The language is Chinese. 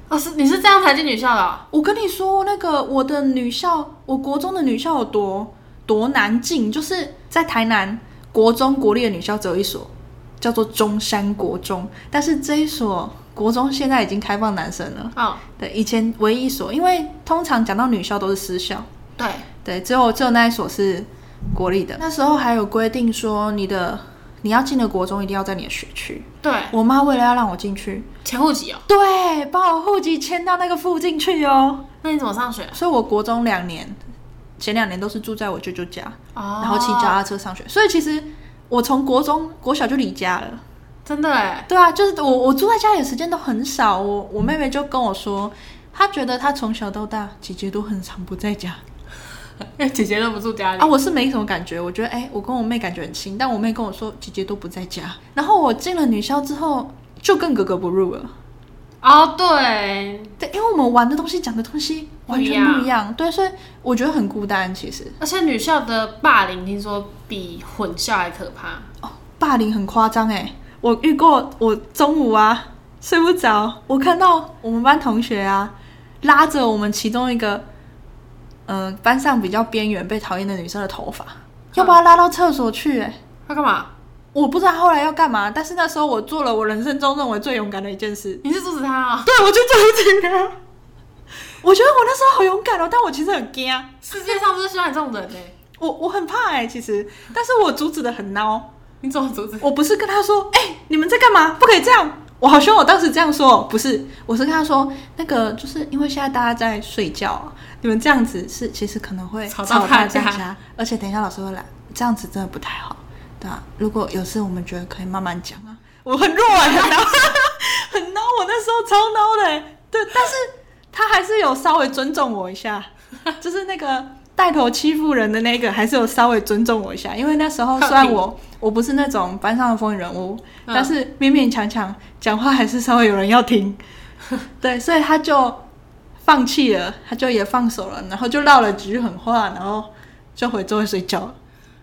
哦，是你是这样才进女校的哦、我跟你说，那个我的女校，我国中的女校有多多难进，就是在台南国中国立的女校只有一所，叫做中山国中，但是这一所国中现在已经开放男生了。哦，对，以前唯一一所，因为通常讲到女校都是私校，对，对，只有只有那一所是国立的。那时候还有规定说，你的你要进的国中一定要在你的学区。对，我妈为了要让我进去，前户籍哦，对，把我户籍迁到那个附近去哦。那你怎么上学？所以我国中两年，前两年都是住在我舅舅家，哦，然后骑脚踏车上学。所以其实我从国中国小就离家了。真的哎，对啊，就是我我住在家里的时间都很少。我我妹妹就跟我说，她觉得她从小到大姐姐都很常不在家因 为姐姐都不住家里啊。，我是没什么感觉，我觉得哎、我跟我妹感觉很亲，但我妹跟我说姐姐都不在家。然后我进了女校之后，就更格格不入了。哦，对，对，因为我们玩的东西、讲的东西完全不一样，对，所以我觉得很孤单。其实而且女校的霸凌听说比混校还可怕。哦，霸凌很夸张哎！我遇过，我中午啊睡不着，我看到我们班同学啊拉着我们其中一个，嗯、班上比较边缘被讨厌的女生的头发，要把她拉到厕所去哎、他干嘛？我不知道她后来要干嘛，但是那时候我做了我人生中认为最勇敢的一件事，你是阻止他 啊、对我就这样子。我觉得我那时候好勇敢哦，但我其实很惊，世界上不是需要你这种人哎、我我很怕哎、其实，但是我阻止的很孬。你怎么阻止？我不是跟他说，哎、你们在干嘛？不可以这样。我好希望我当时这样说，不是，我是跟他说，那个就是因为现在大家在睡觉啊，你们这样子是其实可能会吵到到啊大 大家而且等一下老师会来，这样子真的不太好，对啊，如果有事，我们觉得可以慢慢讲啊。我很弱哎、很孬，很孬，我那时候超孬的、欸，对，但是他还是有稍微尊重我一下，就是那个带头欺负人的那个，还是有稍微尊重我一下，因为那时候虽然我我不是那种班上的风云人物，嗯但是勉勉强强讲话还是稍微有人要 听，对，所以他就放弃了，他就也放手了，然后就唠了几句狠话，然后就回座位睡觉了。